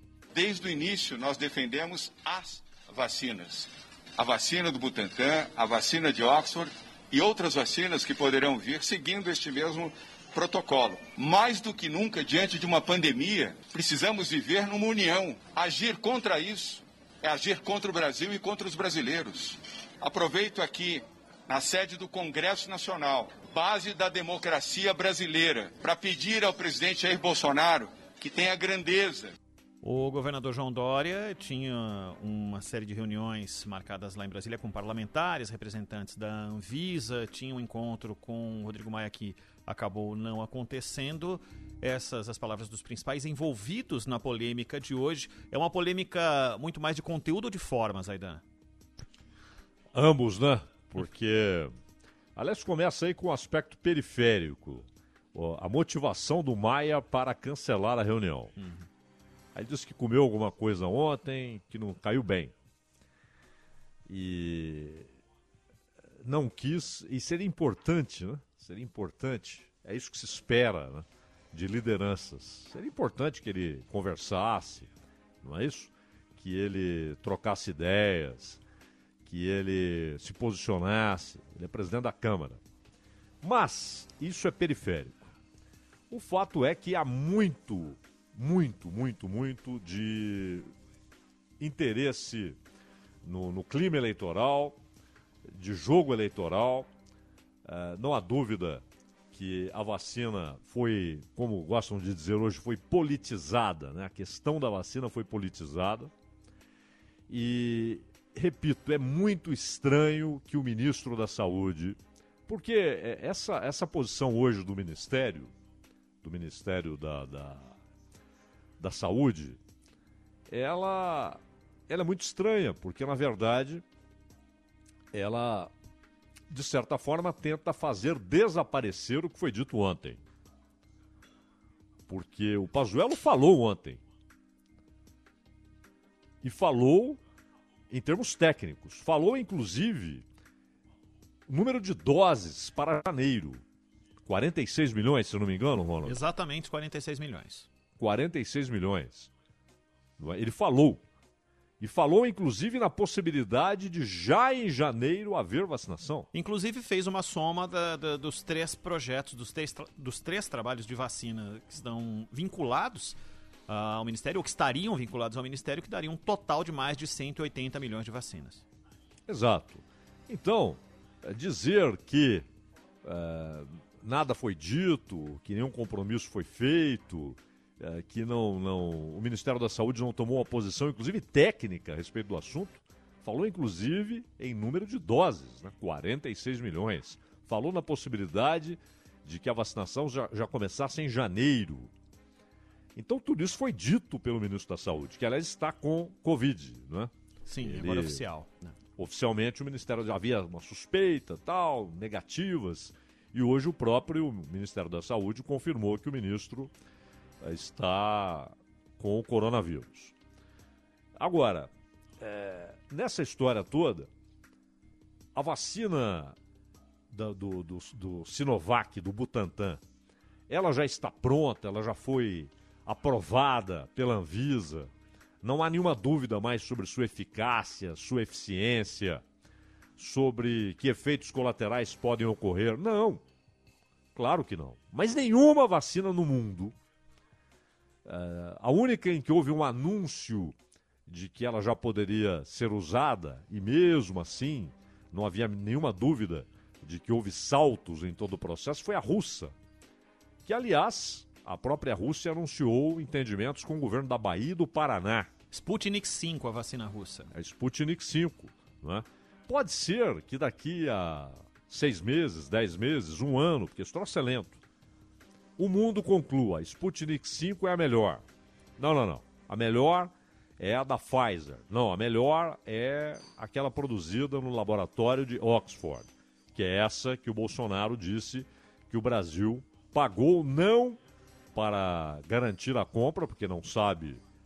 Desde o início, nós defendemos as vacinas a vacina do Butantan, a vacina de Oxford e outras vacinas que poderão vir seguindo este mesmo protocolo. Mais do que nunca, diante de uma pandemia, precisamos viver numa união. Agir contra isso é agir contra o Brasil e contra os brasileiros. Aproveito aqui, na sede do Congresso Nacional, base da democracia brasileira, para pedir ao presidente Jair Bolsonaro que tenha grandeza o governador João Dória tinha uma série de reuniões marcadas lá em Brasília com parlamentares, representantes da Anvisa, tinha um encontro com o Rodrigo Maia aqui acabou não acontecendo. Essas as palavras dos principais envolvidos na polêmica de hoje. É uma polêmica muito mais de conteúdo ou de formas, Aidan? Ambos, né? Porque. Aliás, começa aí com o um aspecto periférico. A motivação do Maia para cancelar a reunião. Uhum. Aí disse que comeu alguma coisa ontem, que não caiu bem. E não quis, e seria importante, né? Seria importante, é isso que se espera, né? De lideranças. Seria importante que ele conversasse, não é isso? Que ele trocasse ideias, que ele se posicionasse. Ele é presidente da Câmara. Mas isso é periférico. O fato é que há muito, muito, muito, muito de interesse no, no clima eleitoral, de jogo eleitoral. Uh, não há dúvida que a vacina foi, como gostam de dizer hoje, foi politizada. Né? A questão da vacina foi politizada. E, repito, é muito estranho que o ministro da Saúde. Porque essa, essa posição hoje do Ministério, do Ministério da, da, da Saúde, ela ela é muito estranha, porque na verdade ela, de certa forma, tenta fazer desaparecer o que foi dito ontem. Porque o Pazuello falou ontem. E falou em termos técnicos. Falou, inclusive, número de doses para janeiro. 46 milhões, se não me engano, Ronald? Exatamente 46 milhões. 46 milhões. Ele falou. E falou, inclusive, na possibilidade de já em janeiro haver vacinação. Inclusive, fez uma soma da, da, dos três projetos, dos três, dos três trabalhos de vacina que estão vinculados uh, ao Ministério, ou que estariam vinculados ao Ministério, que daria um total de mais de 180 milhões de vacinas. Exato. Então, é dizer que uh, nada foi dito, que nenhum compromisso foi feito que não, não, o Ministério da Saúde não tomou uma posição, inclusive técnica, a respeito do assunto. Falou, inclusive, em número de doses, né? 46 milhões. Falou na possibilidade de que a vacinação já, já começasse em janeiro. Então, tudo isso foi dito pelo ministro da Saúde, que, aliás, está com Covid, não é? Sim, Ele, agora oficial. Né? Oficialmente, o Ministério já havia uma suspeita, tal, negativas. E hoje o próprio Ministério da Saúde confirmou que o ministro está com o coronavírus. Agora, é, nessa história toda, a vacina do, do, do, do Sinovac, do Butantan, ela já está pronta, ela já foi aprovada pela Anvisa. Não há nenhuma dúvida mais sobre sua eficácia, sua eficiência, sobre que efeitos colaterais podem ocorrer. Não. Claro que não. Mas nenhuma vacina no mundo Uh, a única em que houve um anúncio de que ela já poderia ser usada, e mesmo assim não havia nenhuma dúvida de que houve saltos em todo o processo, foi a russa. Que, aliás, a própria Rússia anunciou entendimentos com o governo da Bahia e do Paraná. Sputnik 5, a vacina russa. A Sputnik 5. Né? Pode ser que daqui a seis meses, dez meses, um ano, porque esse troço é lento, o mundo conclua: Sputnik 5 é a melhor. Não, não, não. A melhor é a da Pfizer. Não, a melhor é aquela produzida no laboratório de Oxford, que é essa que o Bolsonaro disse que o Brasil pagou não para garantir a compra, porque não sabe